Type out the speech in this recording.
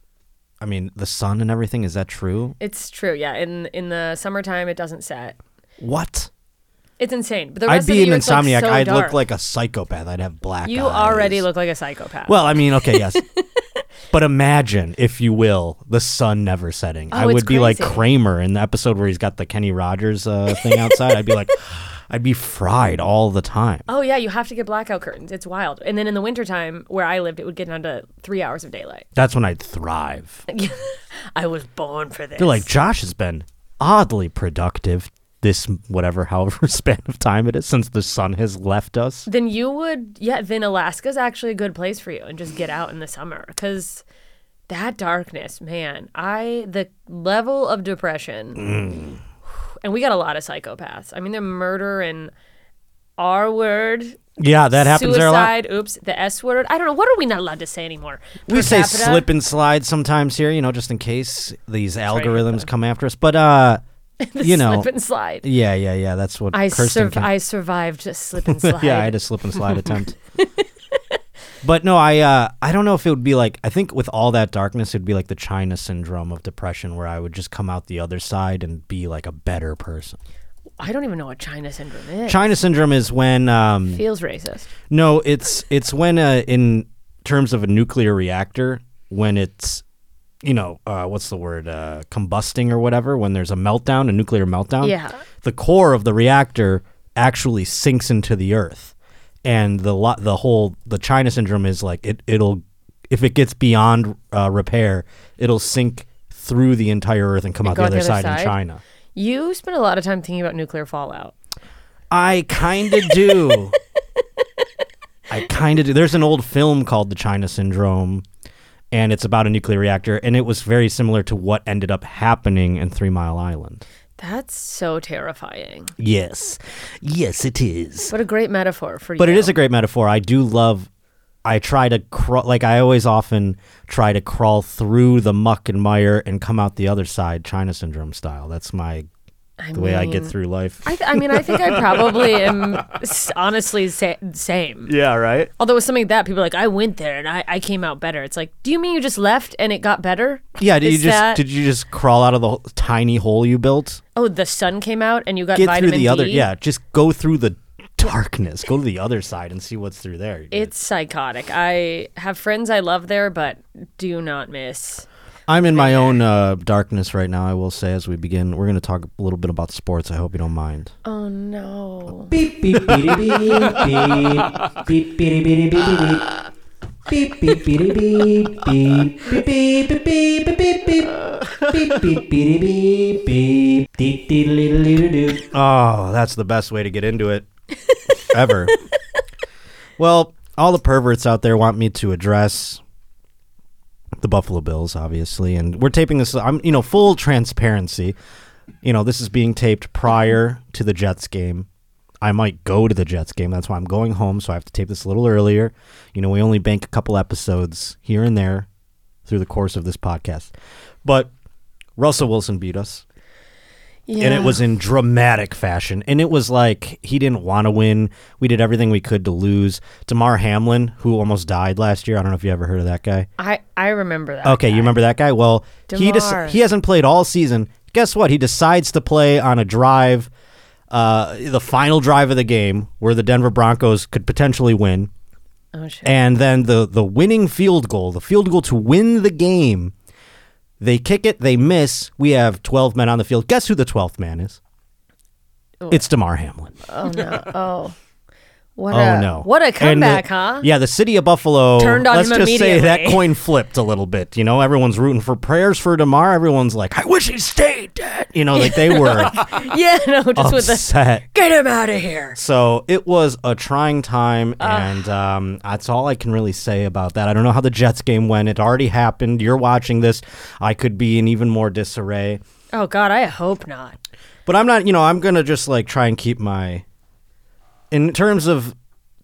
I mean, the sun and everything, is that true? It's true. Yeah. In in the summertime, it doesn't set. What? It's insane. But the I'd rest be of the an year, it's, like, insomniac. so I'd dark. look like a psychopath. I'd have black You eyes. already look like a psychopath. Well, I mean, okay, yes. but imagine, if you will, the sun never setting. I Oh, it's would be like crazy. Kramer in the episode where he's got the Kenny Rogers uh, thing outside. I'd be like, I'd be fried all the time. oh, yeah. You have to get blackout curtains. It's wild. And then in the wintertime, where I lived, it would get down to three hours of daylight. That's when I'd thrive. I was born for this. They're like, Josh has been oddly productive this whatever, however span of time it is since the sun has left us. then you would yeah then alaska's actually a good place for you and just get out in the summer because that darkness man i the level of depression Mm. and we got a lot of psychopaths i mean the murder and r word Yeah, that happens there a lot. suicide oops the s word i don't know what are we not allowed to say anymore we Per say capita? slip and slide sometimes here, you know, just in case these right, algorithms come after us. But uh, you know, slip and slide yeah, yeah, yeah. That's what I, Kirsten. surv- Ken- I survived a slip and slide yeah, I had a slip and slide attempt. But no, I uh, I don't know if it would be like I think with all that darkness, it'd be like the China syndrome of depression, where I would just come out the other side and be like a better person. I don't even know what china syndrome is China syndrome is when um, feels racist no, it's it's when uh, in terms of a nuclear reactor, when it's you know uh, what's the word uh, combusting or whatever, when there's a meltdown, a nuclear meltdown. Yeah. the core of the reactor actually sinks into the earth, and the lo- the whole the China syndrome is like it it'll if it gets beyond uh, repair, it'll sink through the entire earth and come out go the out the other, other side, in side? China. you spend a lot of time thinking about nuclear fallout I kind of do. I kind of do. There's an old film called The China Syndrome, and it's about a nuclear reactor, and it was very similar to what ended up happening in Three Mile Island. That's so terrifying. Yes. Yes, it is. What a great metaphor for But you. it is a great metaphor. I do love. I try to crawl, like I always often try to crawl through the muck and mire and come out the other side, China Syndrome style. That's my, the I way I get mean- through life. I, th- I mean, I think I probably am s- honestly sa- same. yeah, right? Although with something like that, people are like, I went there and I, I came out better. It's like, do you mean you just left and it got better? Yeah, did Is you just that- did you just crawl out of the ho- tiny hole you built? Oh, the sun came out and you got Get vitamin through the other. D? Yeah, just go through the darkness. Go to the other side and see what's through there. It's psychotic. I have friends I love there, but do not miss. I'm in my own uh, darkness right now. I will say as we begin, we're going to talk a little bit about sports. I hope you don't mind. Oh no. Beep beep beep beep beep beep beep beep beep beep beep beep beep beep beep beep beep beep beep beep beep beep beep beep beep beep dee dee little little doo. Oh, that's the best way to get into it ever. well, all the perverts out there want me to address the Buffalo Bills, obviously, and we're taping this. I'm, you know, full transparency. You know, this is being taped prior to the Jets game. I might go to the Jets game. That's why I'm going home, so I have to tape this a little earlier. You know, we only bank a couple episodes here and there through the course of this podcast. But Russell Wilson beat us. Yeah. And it was in dramatic fashion. And it was like he didn't want to win. We did everything we could to lose. Damar Hamlin, who almost died last year. I don't know if you ever heard of that guy. I I remember that. Okay, you remember that guy? Well, he Damar. dec- he hasn't played all season. Guess what? He decides to play on a drive, uh, the final drive of the game, where the Denver Broncos could potentially win, Oh shit. and then the the winning field goal, the field goal to win the game. They kick it, they miss. We have twelve men on the field. Guess who the twelfth man is? It's Damar Hamlin. oh no. Oh. What Oh a no! what a And the- comeback, huh? Yeah, the city of Buffalo Turned on Let's him just say that immediately. coin flipped a little bit. You know, everyone's rooting for prayers for Demar. Everyone's like, "I wish he stayed." Dad." You know, like they were Yeah, no, just Oh, with the upset. get him out of here. So it was a trying time, and um, that's all I can really say about that. I don't know how the Jets game went. It already happened. You're watching this. I could be in even more disarray, Oh god, I hope not. but I'm not. You know, I'm gonna just like try and keep my. In terms of